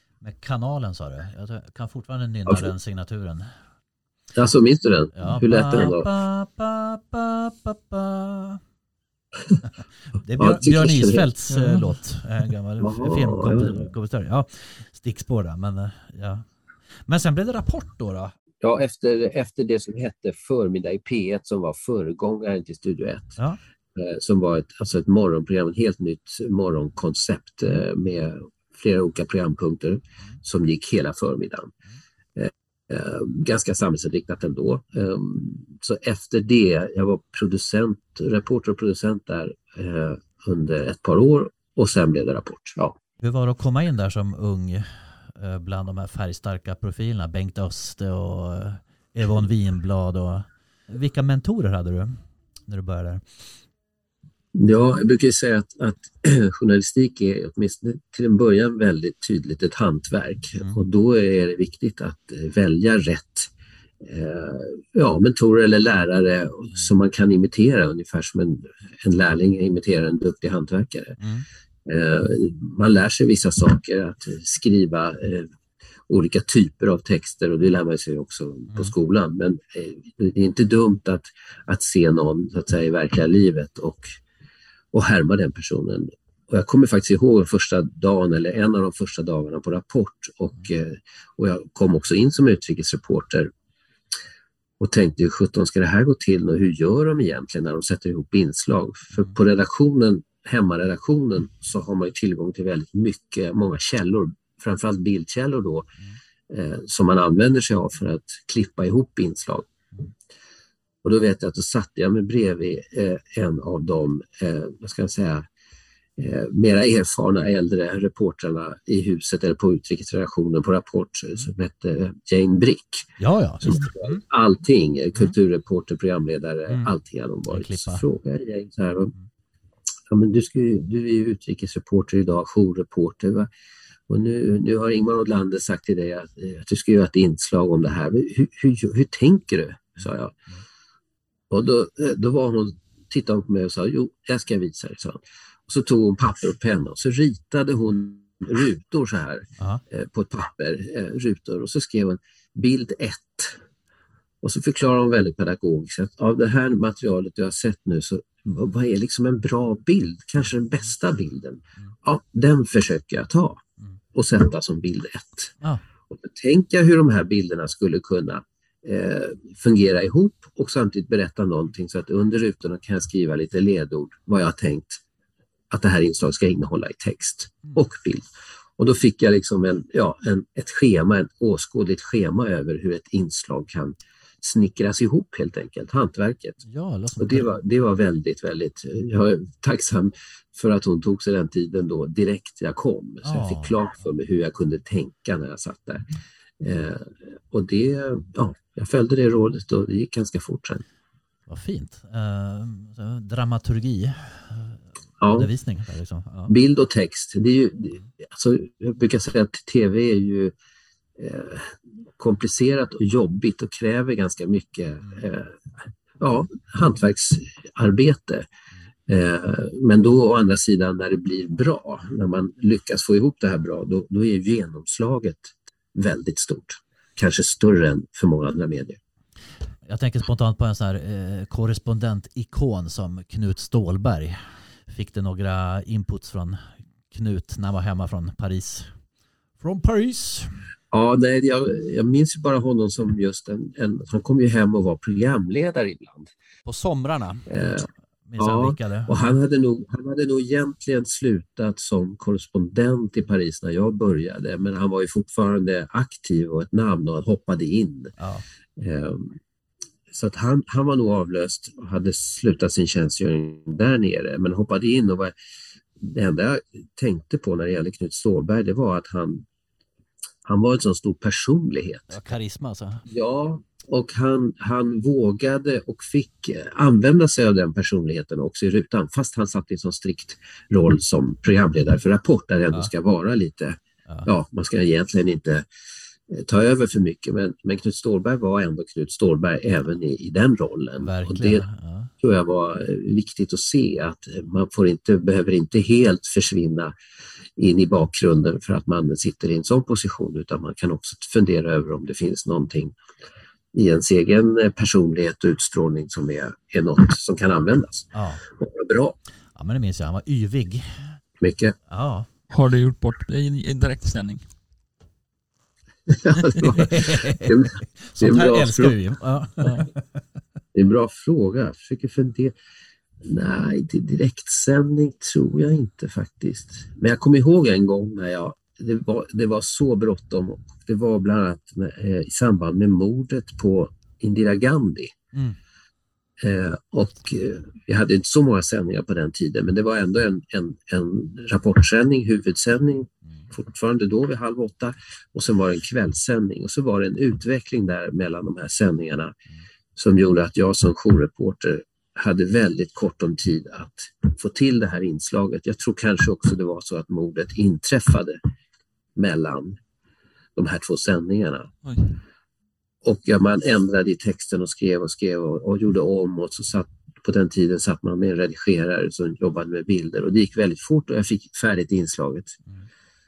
Med kanalen sa du. Jag kan fortfarande nynna Ja, den signaturen. Alltså minns du den? Ja. Hur lät den då? Ba, ba, ba, ba, ba. Det är Björn, Björn Isfeldts eh, låt. En gammal Jaha, filmkompositör. Ja, stickspår där. Men, eh, ja. men sen blev det Rapport då. då. Ja, efter, efter det som hette Förmiddag i P1 som var föregångaren till Studio 1. Ja. Eh, Som var ett, alltså ett morgonprogram, ett helt nytt morgonkoncept eh, med flera olika programpunkter som gick hela förmiddagen. Eh, eh, Ganska samhällsinriktat ändå. Eh, Så efter det, jag var producent, reporter och producent där under ett par år och sen blev det Rapport. Ja. Hur var det att komma in där som ung bland de här färgstarka profilerna. Bengt Öste och Yvonne Winblad. Och... Vilka mentorer hade du när du började? Ja, jag brukar säga att, att journalistik är åtminstone till en början väldigt tydligt ett hantverk Mm. och då är det viktigt att eh, välja rätt eh, ja, mentorer eller lärare som man kan imitera ungefär som en, en lärling imiterar en duktig hantverkare. Mm. Eh, man lär sig vissa saker, att skriva eh, olika typer av texter och det lär man sig också på Mm. skolan. Men eh, det är inte dumt att, att se någon så att säga, i verkliga livet och, och härma den personen. Och jag kommer faktiskt ihåg den första dagen, eller en av de första dagarna på Rapport och, eh, och jag kom också in som utrikesreporter och tänkte hur sjutton ska det här gå till och hur gör de egentligen när de sätter ihop inslag? För på redaktionen, hemmaredaktionen, så har man tillgång till väldigt mycket, många källor, framförallt bildkällor då, eh, som man använder sig av för att klippa ihop inslag. Och då vet jag att då satte jag mig bredvid eh, en av de, eh, vad ska jag säga, eh, mera erfarna äldre reportrarna i huset eller på utrikesredaktionen på Rapport som hette Jane Brick. Ja, ja. Som. Mm. allting, kulturreporter, programledare, Mm. allting hade de En varit. Så frågade jag Jane så här, va, ja, men du, ska ju, du är ju utrikesreporter idag, jourreporter. Va? Och nu, nu har Ingmar Odlander sagt till dig att, att du ska göra ett inslag om det här. Hur, hur, hur tänker du? sa jag. Och då, eh, då var hon, tittade hon på mig och sa, jo, jag ska visa dig, hon. Och så tog hon papper och penna och så ritade hon rutor så här eh, på ett papper, eh, rutor, och så skrev hon bild 1. Och så förklarar hon väldigt pedagogiskt att av det här materialet du har sett nu så vad är liksom en bra bild, kanske den bästa bilden? Ja, den försöker jag ta och sätta som bild 1. Ja. Och tänka hur de här bilderna skulle kunna eh, fungera ihop och samtidigt berätta någonting så att under rutorna kan jag skriva lite ledord vad jag har tänkt att det här inslaget ska innehålla i text och bild. Och då fick jag liksom en, ja, en, ett schema, ett åskådligt schema över hur ett inslag kan snickras ihop helt enkelt, hantverket. Ja, Och det var, det var väldigt, väldigt, jag är tacksam för att hon tog sig den tiden då direkt jag kom. Så jag Ja. fick klart för mig hur jag kunde tänka när jag satt där. Eh, och det, ja, jag följde det rådet och det gick ganska fort sen. Vad fint. Eh, dramaturgi, Ja, undervisning. Liksom. ja. bild och text. Det är ju, alltså, jag brukar säga att tv är ju eh, komplicerat och jobbigt och kräver ganska mycket eh, ja, hantverksarbete. Eh, men då å andra sidan när det blir bra, när man lyckas få ihop det här bra, då, då är genomslaget väldigt stort. Kanske större än för många andra medier. Jag tänker spontant på en sån här eh, korrespondentikon som Knut Stålberg. Fick du några inputs från Knut när han var hemma från Paris? Från Paris? Ja, nej, jag, jag minns ju bara honom som just en, en, han kom ju hem och var programledare ibland. På somrarna. Eh, Minns ja, vickade. Och han hade, nog, han hade nog egentligen slutat som korrespondent i Paris när jag började, men han var ju fortfarande aktiv och ett namn och han hoppade in. Ja. Ehm, Så att han, han var nog avlöst och hade slutat sin tjänstgöring där nere, men hoppade in och var, det enda jag tänkte på när det gäller Knut Stålberg, det var att han, han var en sån stor personlighet. Ja, karisma alltså. Ja, och han, han vågade och fick eh, använda sig av den personligheten också i rutan, fast han satt i en sån strikt roll som programledare för Rapport, där det ändå ska vara lite, Ja. man ska egentligen inte eh, ta över för mycket, men, men Knut Stålberg var ändå Knut Stålberg även i, i den rollen. Och Verkligen. det Ja. tror jag var eh, viktigt att se, att man får inte, behöver inte helt försvinna in i bakgrunden för att man sitter i en sån position, utan man kan också fundera över om det finns någonting i ens egen eh, personlighet och utstrålning som är, är något som kan användas Ja. och vara bra. ja, men det minns jag. Han var yvig. Mycket. Ja. Har du gjort bort dig i i direktsändning? Ja, det, var, det, är- Sånt en här bra älskar fråga. vi ju. Ja. Ja. det är en bra fråga. Jag försöker fundera. Nej, till direktsändning tror jag inte faktiskt. Men jag kommer ihåg en gång när jag, det var, det var så bråttom. Det var bland annat när, eh, i samband med mordet på Indira Gandhi. Mm. Eh, och eh, vi hade inte så många sändningar på den tiden, men det var ändå en, en, en rapportsändning, huvudsändning fortfarande då vid halv åtta och sen var det en kvällssändning och så var det en utveckling där mellan de här sändningarna som gjorde att jag som jourreporter hade väldigt kort om tid att få till det här inslaget. Jag tror kanske också det var så att mordet inträffade mellan de här två sändningarna. Oj. Och ja, man ändrade i texten och skrev och skrev och, och gjorde om och så satt på den tiden satt man med en redigerare som jobbade med bilder och det gick väldigt fort och jag fick färdigt inslaget